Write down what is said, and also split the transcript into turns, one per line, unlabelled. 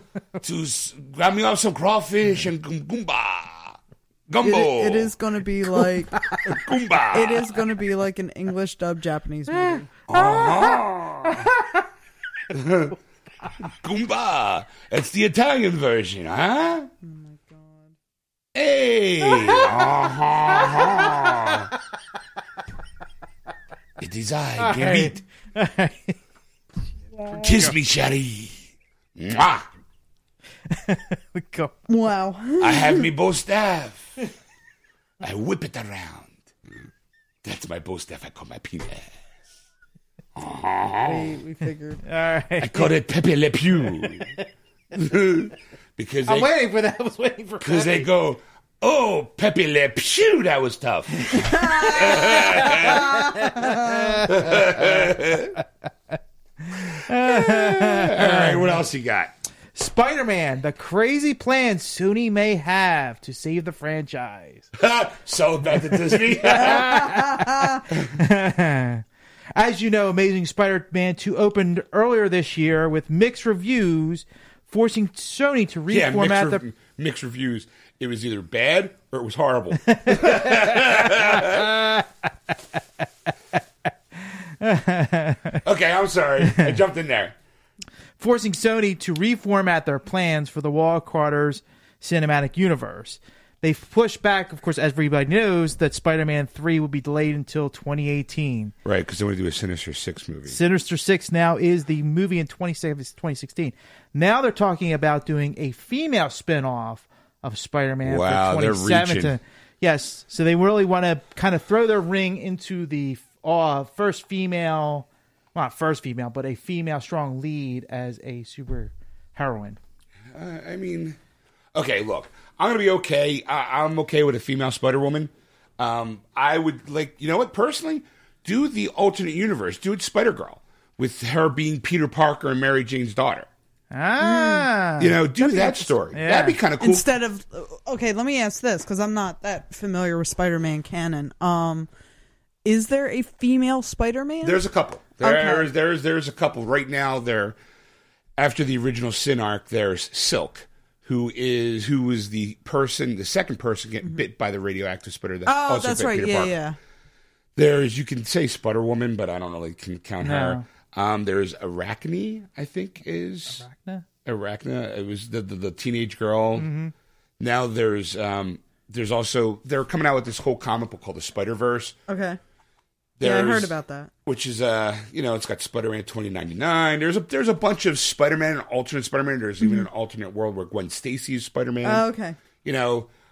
to s- grab me off some crawfish and gum- goomba.
It,
Gumbo.
it is going to be like
Goomba.
it is going to be like an English dub Japanese movie.
Goomba. It's the Italian version, huh? Oh my god. Hey! Uh-huh. it is I, Gambit. Kiss me, Shari. Mwah.
We go.
Wow.
I have me bow staff. I whip it around. That's my bow staff. I call my penis.
We, we figured.
All right.
I call it Pepe Le Pew. because they
I'm waiting for that. I was waiting for
Because they go, oh, Pepe Le Pew, that was tough. All right, what else you got?
Spider-Man: The crazy plan Sony may have to save the franchise.
Sold back to Disney.
As you know, Amazing Spider-Man 2 opened earlier this year with mixed reviews, forcing Sony to
yeah,
reformat
mixed,
the
rev- mixed reviews. It was either bad or it was horrible. okay, I'm sorry. I jumped in there.
forcing Sony to reformat their plans for the Wall Carter's cinematic universe. They've pushed back, of course, as everybody knows, that Spider Man 3 will be delayed until 2018.
Right, because they want to do a Sinister Six movie.
Sinister 6 now is the movie in 20 2016. Now they're talking about doing a female spin off of Spider Man
Wow,
for
they're
2017.
reaching.
Yes, so they really want to kind of throw their ring into the uh, first female, well, not first female, but a female strong lead as a super heroine.
Uh, I mean, okay, look, I'm gonna be okay. I, I'm okay with a female Spider Woman. Um, I would like, you know what? Personally, do the alternate universe, do it Spider Girl with her being Peter Parker and Mary Jane's daughter.
Ah,
You know, do that story. That'd be kind of cool.
Instead of okay, let me ask this because I'm not that familiar with Spider-Man canon. Um, is there a female Spider-Man?
There's a couple. There's
Okay.
there's there's a couple right now. There, after the original Sin arc, there's Silk, who is who was the person, the second person getting bit by the radioactive spider that
Mm-hmm. oh,
also
that's
bit
right.
Peter
yeah,
Parker.
yeah.
There's you can say Sputter Woman, but I don't really can count her. Um, there's Arachne, I think is
Arachne?
Arachne. It was the the, the teenage girl.
Mm-hmm.
Now there's um, there's also they're coming out with this whole comic book called the Spider Verse.
Okay. yeah, I heard about that.
Which is uh, you know, it's got Spider Man twenty ninety nine. There's a there's a bunch of Spider Man and alternate Spider Man. There's even an alternate world where Gwen Stacy is Spider Man.
Mm-hmm. Oh, okay.
You know,